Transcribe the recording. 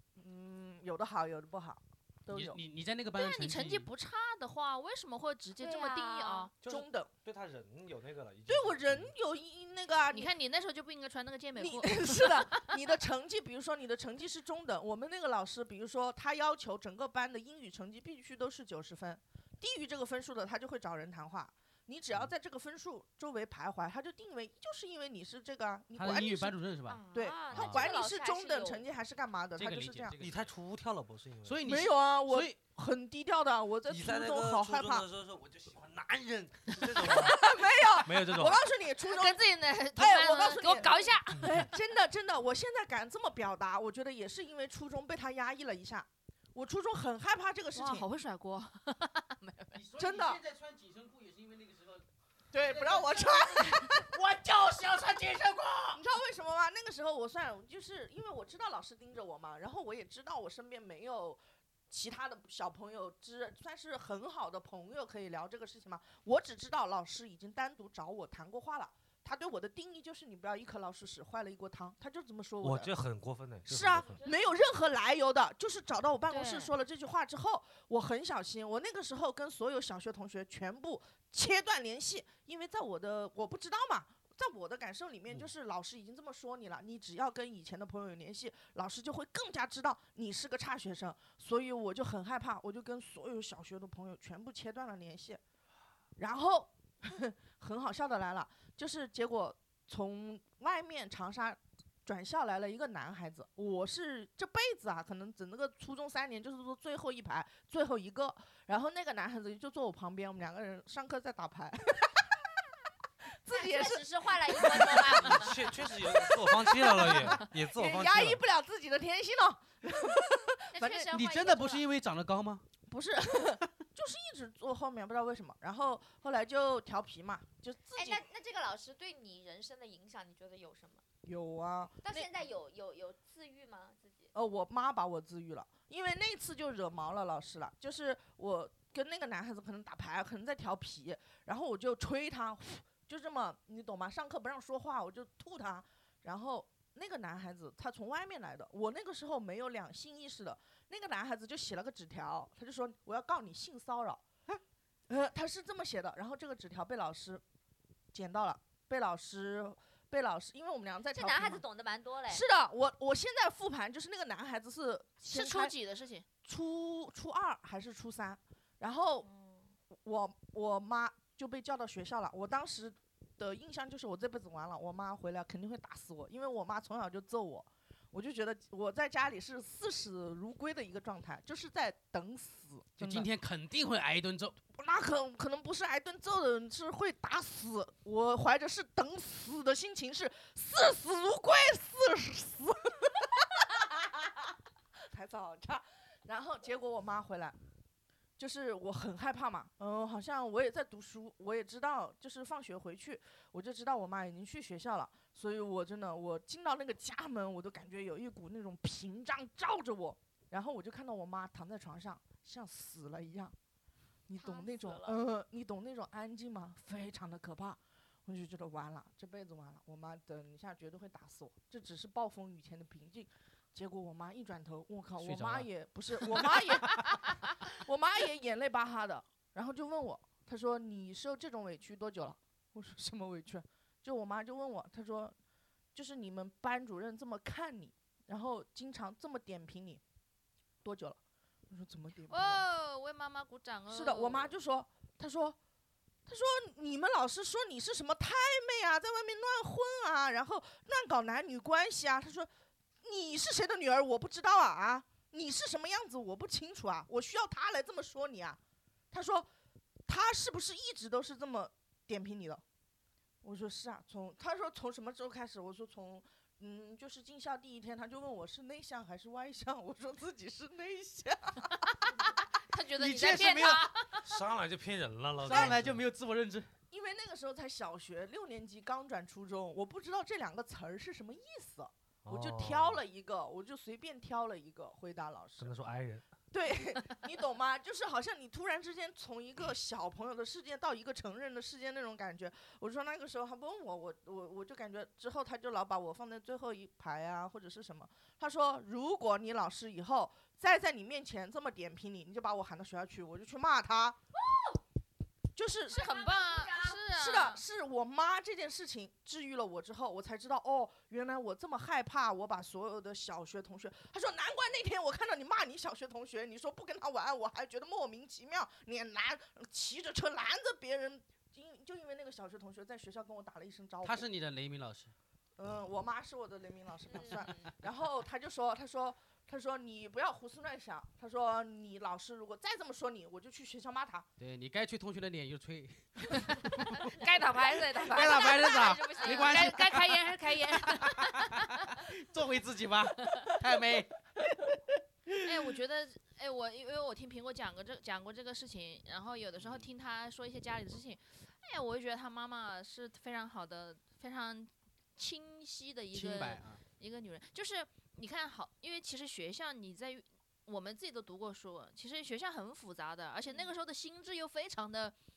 嗯，有的好，有的不好，都你有，你你在那个班对的啊，你成绩绩不差的话，为什么会直接对这么定义啊啊？就是中等。对他人有那个了，已经对我人有一那个啊，你看你那时候就不应该穿那个健美你裤。是的，你的成绩，比如说你的成绩是中等，我们那个老师，比如说他要求整个班的英语成绩必须都是九十分，低于这个分数的，他就会找人谈话。你只要在这个分数周围徘徊，他就定为就是因为你是这个啊，你他的管英你语是班主任是吧？对啊他那管这个你老是师还中等有成绩还是干嘛的，这他个就理是解这样。这个你理太解出跳了，不是因为所以你没是有啊，我所以很低调的，我在你初在那中个好初害中怕的。时候说我就喜欢男人，是这种 吗 没有没有这我种告，诉你，初中跟自己的同哎班我的告诉给我你搞一下，哎， 真的真的，我现在敢这么表达，我觉得也是因为初中被他压抑了一下。我初中很害怕这个事哇，情，好会甩锅！真的现在穿紧身裤也是因为那个时候，对，不让我 穿。我就是要穿紧身裤。你知道为什么吗？那个时候我算就是因为我知道老师盯着我嘛，然后我也知道我身边没有其他的小朋友之算是很好的朋友可以聊这个事情吗？我只知道老师已经单独找我谈过话了，他对我的定义就是你不要一颗老鼠屎坏了一锅汤，他就这么说我的。这很过分的。这是很啊 过分，没有任何来由的，就是找到我办公室对说了这句话之后，我很小心。我那个时候跟所有小学同学全部切断联系，因为在我的我不知道嘛，在我的感受里面，嗯就是老师已经这么说你了，你只要跟以前的朋友有联系，老师就会更加知道你是个差学生，所以我就很害怕，我就跟所有小学的朋友全部切断了联系。然后很好笑的来了，就是结果从外面长沙转校来了一个男孩子，我是这辈子啊，可能整个初中三年就是坐最后一排最后一个，然后那个男孩子就坐我旁边，我们两个人上课在打牌， 自己也确是实是坏了一锅粥吧。 确确实有点自我放弃了了， 也也自我也放压弃抑了。不了自己的天性了，那确实要你换一真个的做不是了因为长得高吗？不是， 就是一直坐后面，不知道为什么，然后后来就调皮嘛，就自哎，己那那这个老师对你人生的影响，你觉得有什么？有啊，到那现在有有有自愈吗？自己？呃，我妈把我治愈了，因为那次就惹毛了老师了，就是我跟那个男孩子可能打牌，可能在调皮，然后我就吹他， 就这么你懂吗？上课不让说话，我就吐他，然后。那个男孩子他从外面来的，我那个时候没有两性意识的。那个男孩子就写了个纸条，他就说我要告你性骚扰，呃，他是这么写的。然后这个纸条被老师捡到了，被老师被老师，因为我们俩在这调男皮孩嘛子懂得蛮多嘞。是的，我我现在复盘，就是那个男孩子是是先初开几的事情？初初二还是初三，然哦后嗯我我妈就被叫到学校了。我当时的印象就是我这辈子完了，我妈回来肯定会打死我，因为我妈从小就揍我，我就觉得我在家里是视死如归的一个状态，就是在等死。就真的今天肯定会挨一顿揍。那可可能不是挨顿揍的，是会打死。我怀着是等死的心情，是视死如归，视死。 台词好差。然后结果我妈回来，就是我很害怕嘛，嗯，好像我也在读书，我也知道，就是放学回去，我就知道我妈已经去学校了，所以我真的，我进到那个家门，我都感觉有一股那种屏障罩着我，然后我就看到我妈躺在床上，像死了一样，你她懂那死种了，嗯，你懂那种安静吗？非常的可怕。我就觉得完了，这辈子完了，我妈等一下绝对会打死我。这只是暴风雨前的平静。结果我妈一转头，我靠，睡我着妈了也不是，我妈也， 我妈也眼泪巴哈的，然后就问我，她说你受这种委屈多久了？我说什么委屈啊？就我妈就问我，她说，就是你们班主任这么看你，然后经常这么点评你，多久了？我说怎么点评我？哦，为妈妈鼓掌哦。嗯是的，我妈就说，她说，她说你们老师说你是什么太妹啊，在外面乱混啊，然后乱搞男女关系啊。她说你是谁的女儿，我不知道啊啊，你是什么样子我不清楚啊，我需要她来这么说你啊。她说她是不是一直都是这么点评你的？我说是啊，从她说从什么时候开始？我说从。嗯，就是进校第一天，她就问我是内向还是外向，我说自己是内向。她觉得你你这在是骗没有她。上来就骗人了，老上来就没有自我认知，因为那个时候才小学六年级，刚转初中，我不知道这两个词儿是什么意思，哦我就挑。了一个，我就随便挑了一个回答老只师能。说挨人，对 你懂吗？就是好像你突然之间从一个小朋友的世界到一个成人的世界那种感觉。我说那个时候他问我，我我我就感觉之后他就老把我放在最后一排啊，或者是什么。他说如果你老师以后再在你面前这么点评你，你就把我喊到学校去，我就去骂他。就是是很棒啊，是啊，是的，是我妈这件事情治愈了我之后，我才知道哦，原来我这么害怕，我把所有的小学同学，她说难怪那天我看到你骂你小学同学，你说不跟他玩，我还觉得莫名其妙，你拦骑着车拦着别人，因就因为那个小学同学在学校跟我打了一声招呼，他是你的雷鸣老师。嗯，我妈是我的雷鸣老师，不算，嗯，然后他就说，他说，他说你不要胡思乱想，他说你老师如果再这么说你，我就去学校骂他，对你该吹同学的脸就吹，该打牌还是嗯 打牌，该打牌 的还打是，不行没关该系，该开烟还是开烟。做回自己 吧，太妹。哎，我觉得，哎，我因为我听苹果讲过这讲过这个事情，然后有的嗯时候听他说一些家里的事情，哎，我就觉得他妈妈是非常好的，非常清晰的一清白个啊，一个女人。就是你看好，因为其实学校你在我们自己都读过书，其实学校很复杂的，而且那个时候的心智又非常的